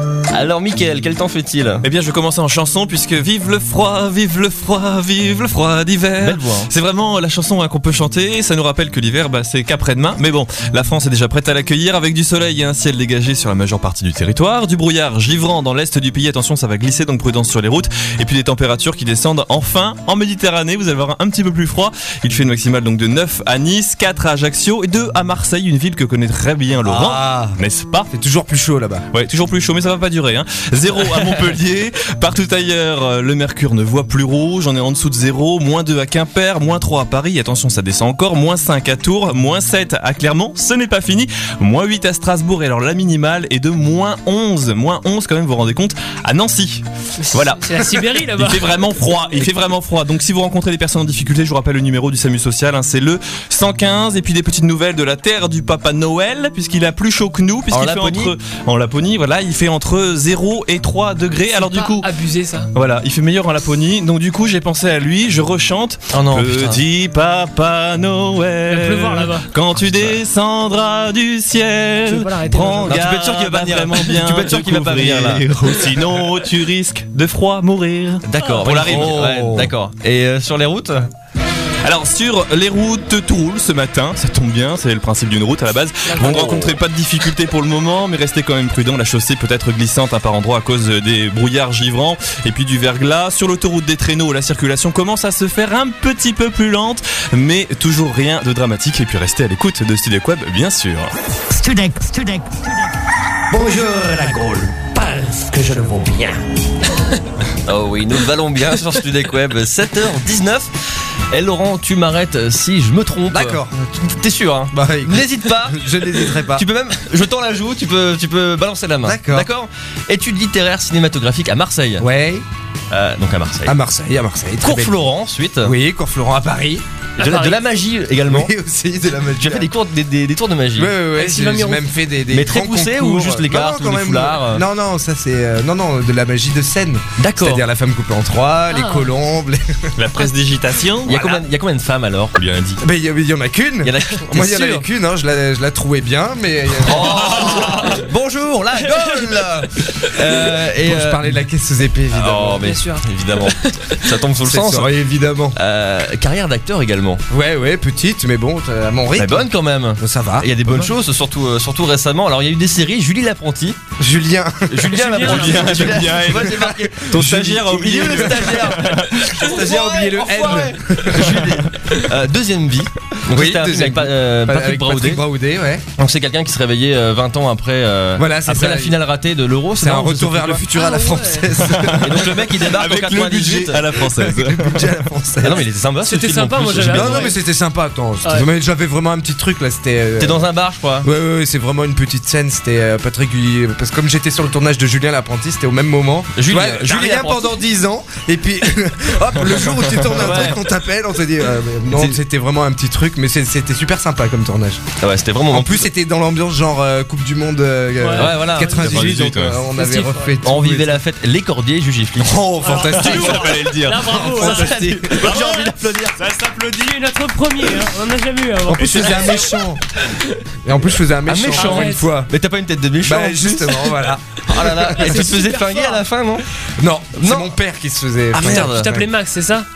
Alors Mickaël, quel temps fait-il Eh bien, je vais commencer en chanson puisque vive le froid, vive le froid, vive le froid d'hiver. Belle voix, hein. C'est vraiment la chanson hein, qu'on peut chanter. Ça nous rappelle que l'hiver, bah, c'est qu'après-demain. Mais bon, la France est déjà prête à l'accueillir avec du soleil et un ciel dégagé sur la majeure partie du territoire, du brouillard givrant dans l'est du pays. Attention, ça va glisser, donc prudence sur les routes. Et puis des températures qui descendent enfin en Méditerranée. Vous allez avoir un petit peu plus froid. Il fait une maximale donc de 9 à Nice, 4 à Ajaccio et 2 à Marseille, une ville que connaît très bien Laurent, Ah, n'est-ce pas C'est toujours plus chaud là-bas. Ouais, toujours plus chaud, mais ça va pas durer. Hein. Zéro à Montpellier. Partout ailleurs, euh, le mercure ne voit plus rouge. On est en dessous de zéro. Moins 2 à Quimper. Moins 3 à Paris. Attention, ça descend encore. Moins 5 à Tours. Moins 7 à Clermont. Ce n'est pas fini. Moins 8 à Strasbourg. Et alors, la minimale est de moins 11. Moins 11, quand même, vous vous rendez compte, à Nancy. Voilà. C'est la Sibérie Il là-bas. fait vraiment froid, il fait vraiment froid. Donc si vous rencontrez des personnes en difficulté, je vous rappelle le numéro du SAMU social, hein, c'est le 115. Et puis des petites nouvelles de la terre du Papa Noël, puisqu'il a plus chaud que nous, puisqu'il fait Laponie. entre en Laponie, voilà, il fait entre 0 et 3 degrés. Alors du Pas coup, abusé ça. voilà, il fait meilleur en Laponie. Donc du coup, j'ai pensé à lui, je rechante. Oh non, putain. Petit Papa Noël. Il va pleuvoir là-bas. Quand tu descendras du Je vais ciel. pas l'arrêter, Prends Non, Ah, tu peux être sûr qu'il va pas garde venir. à vraiment bien. Tu peux être sûr te qu'il va pas venir, là. couvrir. Sinon, tu risques de froid mourir. Oh. D'accord, Pour la magnifique. rime. Ouais, d'accord. Et euh, sur les routes Alors sur les routes, tout roule ce matin, ça tombe bien, c'est le principe d'une route à la base. Vous ne rencontrez pas de difficultés pour le moment, mais restez quand même prudent, la chaussée peut être glissante à par endroits à cause des brouillards givrants et puis du verglas. Sur l'autoroute des traîneaux, la circulation commence à se faire un petit peu plus lente, mais toujours rien de dramatique et puis restez à l'écoute de Studio Web bien sûr. Studek, Studek, Studek. Bonjour la Gaule, parce que je le vaux bien. Oh oui, nous le allons bien sur Studec Web, 7h19. Et Eh, Laurent, tu m'arrêtes euh, si je me trompe. D'accord. T'es sûr, hein Bah, écoute, N'hésite pas. je n'hésiterai pas. Tu peux même, je tends la joue, tu peux, tu peux balancer la main. D'accord. D'accord Études littéraires cinématographiques à Marseille. Ouais, Euh, donc à Marseille. à Marseille, à Marseille. très Cours belle- Florent, ensuite. euh, Oui, cours Florent à Paris. De, la- de la magie également. Oui, aussi, de la magie. hein. J'ai fait des, cours, des, des- des tours de magie. Eh, Ouais, ouais, ouais, Avec j'ai Sylvain j'ai Miron. même fait des, des Mais très grands poussé concours. ou juste les Non, non, cartes ou quand les même. foulards, euh. Non, non, ça c'est. euh, non, non, de la magie de scène. D'accord. C'est-à-dire la femme coupée en trois, les Ah. colombes. les- La presse digitation Il y, a combien- il y a combien de femmes alors bien dit. Mais il y, il y en a qu'une. Il y en a- Moi, t'es il y en avait sûr qu'une, hein, je, la, je la trouvais bien, mais. euh, Oh, Bonjour, la gueule Euh, et Bon, je euh, parlais de la caisse sous épée, évidemment. Oh, mais Bien sûr. évidemment. Ça tombe sous le Cette sens. soirée, évidemment. Euh, carrière d'acteur également. Ouais, ouais, petite, mais bon, t'as- Euh, à mon Très rythme. bonne quand même. Ça va. Il y a des bonnes choses, surtout, euh, surtout récemment. Alors, il y a eu des séries Julie l'apprenti. Julien. Julien l'apprenti. Julien, Tu vois, Julien. tu vois, j'ai marqué. Ton stagiaire a oublié Il est où le le- stagiaire. stagiaire a oublié le N. Enfoiré, enfoiré. Julie. Euh, deuxième vie. Donc, Oui, c'était un film Deuxième avec pa- euh, Patrick Avec Braudé. Braudé, ouais. Donc, c'est quelqu'un qui se réveillait euh, 20 ans après, euh, Voilà, c'est après ça, la il- finale ratée de l'Euro. Oh, C'est un marrant, je retour sais vers plus le futur à la Ah ouais. française. quoi. Et donc, le mec, il débarque Avec en le budget 98. à la française. Budget à la Ah française. non, mais il était sympa. ce C'était film, en sympa, plus. moi, J'ai j'avais bien Non, aimé. non, mais c'était sympa, attends. c'était- Ouais. mais J'avais vraiment un petit truc là, c'était. euh, T'es dans un bar, je crois. Ouais, ouais, ouais, c'est vraiment une petite scène. C'était euh, Patrick Gui- Parce que comme j'étais sur le tournage de Julien l'apprenti, c'était au même moment. Julien- Ouais, t'as Julien rien l'apprenti. pendant 10 ans. Et puis, hop, le jour où tu tournes un truc, on t'appelle, on te dit. euh, non, C'est- c'était vraiment un petit truc, mais c'est- c'était super sympa comme tournage. Ah ouais, c'était vraiment. En plus, c'était dans l'ambiance genre euh, Coupe du Monde euh, ouais, euh, voilà. 98, donc 98, ouais. euh, on avait Festif, refait tout. On vivait la fête, les cordiers, juge et flic. Oh, fantastique! Ça fallait le dire. Là bravo. ça, hein. ça- fantastique! J'ai envie d'applaudir. Ça s'applaudit. c'est notre premier. hein, On en a jamais eu avant. En plus, je faisais un méchant! Et en plus, je faisais un méchant, méchant. une fois! Mais t'as pas une tête de méchant en Bah, plus justement, voilà! Oh là là, et tu te Ah, super faisais finguer à fort. la fin, non Non, c'est Non. mon père qui se faisait. Ah, merde. Tu t'appelais Max, c'est ça